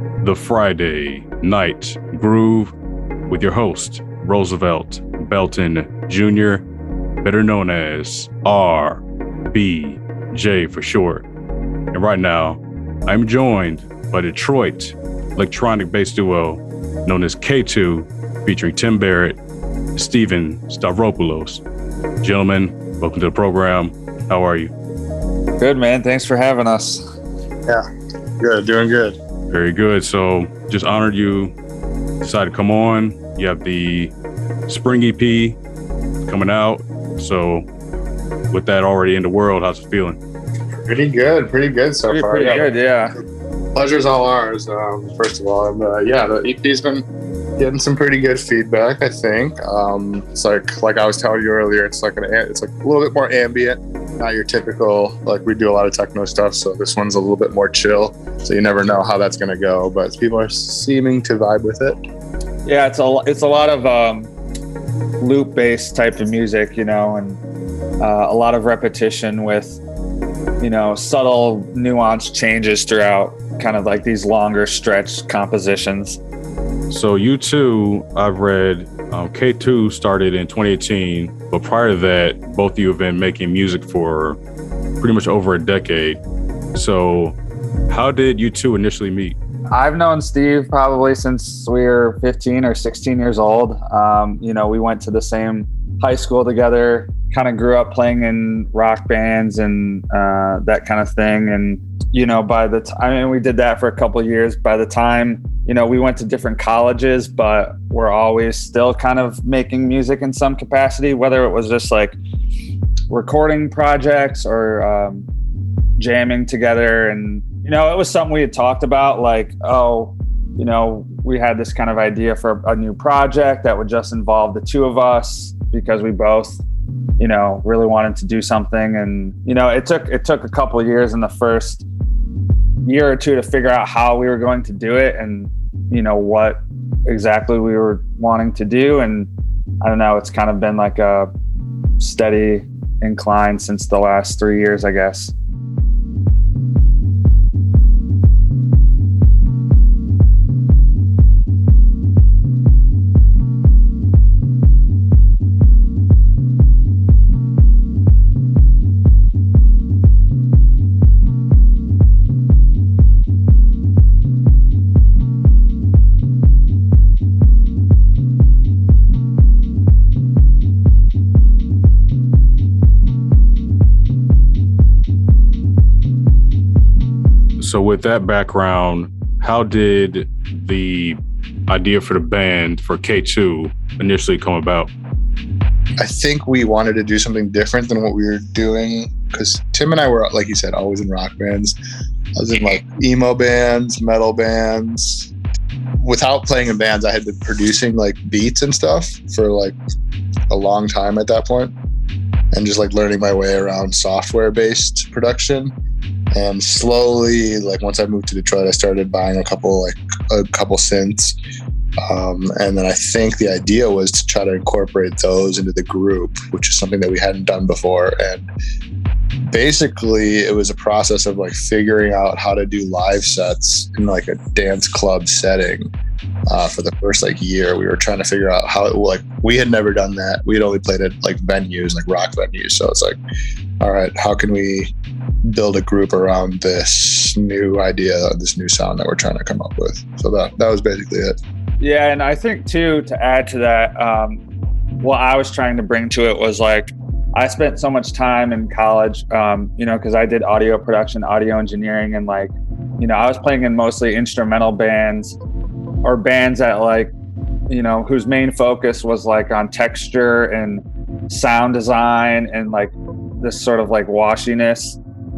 the Friday Night Groove with your host, Roosevelt Belton Jr., better known as RBJ for short. And right now, I'm joined by Detroit electronic bass duo known as K2, featuring Tim Barrett, Stephen Stavropoulos. Gentlemen, welcome to the program. How are you? Good, man. Thanks for having us. Yeah, good. Doing good. Very good. So, just honored you decided to come on. You have the spring EP coming out. So, with that already in the world, how's it feeling? Pretty good. Pretty good so Pretty, far. pretty yeah. good, yeah. Pleasure's all ours. Um, first of all, and, uh, yeah, the EP's been getting some pretty good feedback. I think um, it's like like I was telling you earlier. It's like an it's like a little bit more ambient, not your typical like we do a lot of techno stuff. So this one's a little bit more chill. So you never know how that's gonna go, but people are seeming to vibe with it. Yeah, it's a it's a lot of um, loop based type of music, you know, and uh, a lot of repetition with you know subtle nuanced changes throughout, kind of like these longer stretch compositions. So, you two, I've read um, K2 started in 2018, but prior to that, both of you have been making music for pretty much over a decade. So, how did you two initially meet? I've known Steve probably since we were 15 or 16 years old. Um, you know, we went to the same high school together, kind of grew up playing in rock bands and uh, that kind of thing. And, you know, by the time, I mean, we did that for a couple years. By the time, you know, we went to different colleges, but we're always still kind of making music in some capacity, whether it was just like recording projects or um, jamming together and you know it was something we had talked about like oh you know we had this kind of idea for a new project that would just involve the two of us because we both you know really wanted to do something. And you know it took it took a couple years in the first year or two to figure out how we were going to do it and you know what exactly we were wanting to do. And i don't know it's kind of been like a steady incline since the last three years i guess So, with that background, how did the idea for the band for K2 initially come about? I think we wanted to do something different than what we were doing because Tim and I were, like you said, always in rock bands. I was in like emo bands, metal bands. Without playing in bands, I had been producing like beats and stuff for like a long time at that point and just like learning my way around software based production. And slowly, like once I moved to Detroit, I started buying a couple, like a couple synths. Um, and then I think the idea was to try to incorporate those into the group, which is something that we hadn't done before. And basically, it was a process of like figuring out how to do live sets in like a dance club setting. Uh, for the first like year, we were trying to figure out how it like we had never done that. We had only played at like venues, like rock venues. So it's like, all right, how can we build a group around this new idea, this new sound that we're trying to come up with? So that that was basically it. Yeah, and I think too to add to that, um, what I was trying to bring to it was like I spent so much time in college, um, you know, because I did audio production, audio engineering, and like, you know, I was playing in mostly instrumental bands or bands that like, you know, whose main focus was like on texture and sound design and like this sort of like washiness.